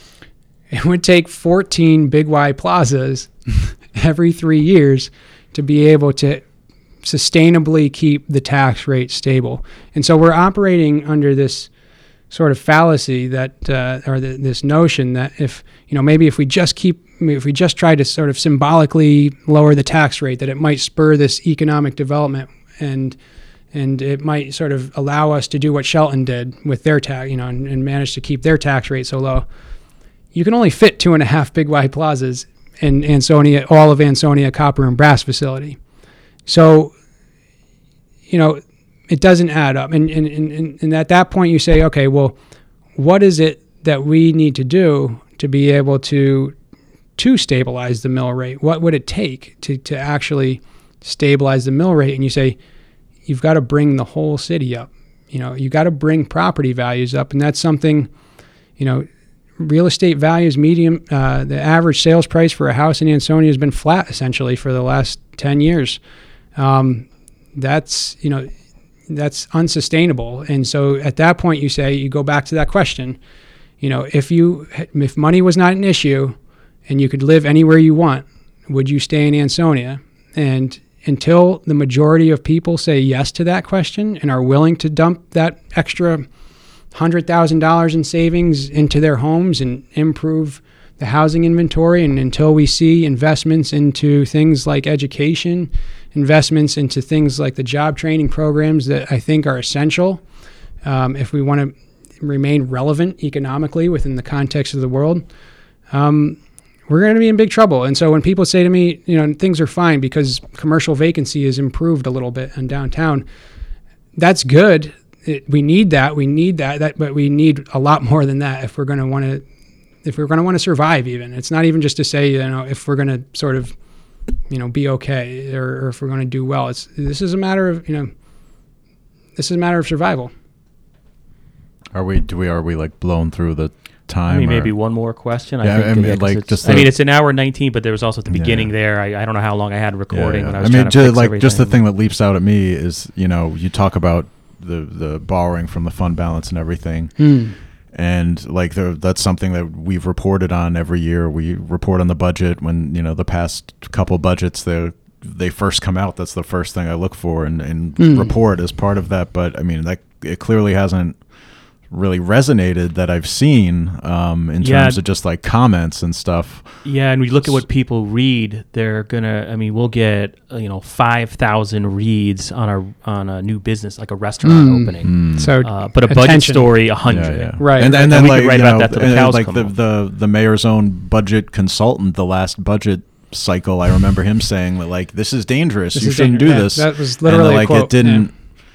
It would take fourteen Big Y plazas every three years to be able to sustainably keep the tax rate stable. And so we're operating under this sort of fallacy that, uh, or the, this notion that if you know maybe if we just keep if we just try to sort of symbolically lower the tax rate, that it might spur this economic development and and it might sort of allow us to do what Shelton did with their tax, you know, and, and manage to keep their tax rate so low. You can only fit two and a half big Y plazas in Ansonia, all of Ansonia copper and brass facility. So, you know, it doesn't add up. And, and, and, and at that point, you say, okay, well, what is it that we need to do to be able to to stabilize the mill rate? What would it take to, to actually stabilize the mill rate, and you say you've got to bring the whole city up. You know, you got to bring property values up, and that's something. You know, real estate values medium. Uh, the average sales price for a house in Ansonia has been flat essentially for the last ten years. Um, that's you know that's unsustainable. And so at that point, you say you go back to that question. You know, if you if money was not an issue, and you could live anywhere you want, would you stay in Ansonia? And until the majority of people say yes to that question and are willing to dump that extra hundred thousand dollars in savings into their homes and improve the housing inventory, and until we see investments into things like education investments into things like the job training programs that I think are essential um, if we want to remain relevant economically within the context of the world. Um, we're going to be in big trouble. And so when people say to me, you know, things are fine because commercial vacancy has improved a little bit in downtown, that's good. It, we need that. We need that, that, but we need a lot more than that if we're going to want to, if we're going to want to survive. Even it's not even just to say, you know, if we're going to sort of you know, be okay or, or if we're going to do well. It's this is a matter of you know, this is a matter of survival. Are we? Do we? Are we like blown through the time? I mean, or- maybe one more question. Yeah, think I mean, that- like, it's- just I mean, it's an hour nineteen, but there was also at the Yeah. beginning there. I, I don't know how long I had recording yeah. when I was mean, trying to ju- fix like just the thing that leaps out at me is you know you talk about the the borrowing from the fund balance and everything, and like there, that's something that we've reported on every year. We report on the budget when you know the past couple budgets they they first come out. That's the first thing I look for and, and Mm. report as part of that. But I mean that it clearly hasn't really resonated that I've seen um, in Yeah. terms of just like comments and stuff. Yeah, and we look at what people read. They're gonna. I mean, we'll get uh, you know five thousand reads on a on a new business like a restaurant Mm. opening, So uh, but a budget story a hundred. Yeah, yeah. Right. And, and And then we could like write you about know, that the and, cows like come the, the the mayor's own budget consultant, the last budget cycle, I remember him saying that like this is dangerous. This you is shouldn't dangerous. do Yeah, this. that was and literally a like quote, it didn't. It,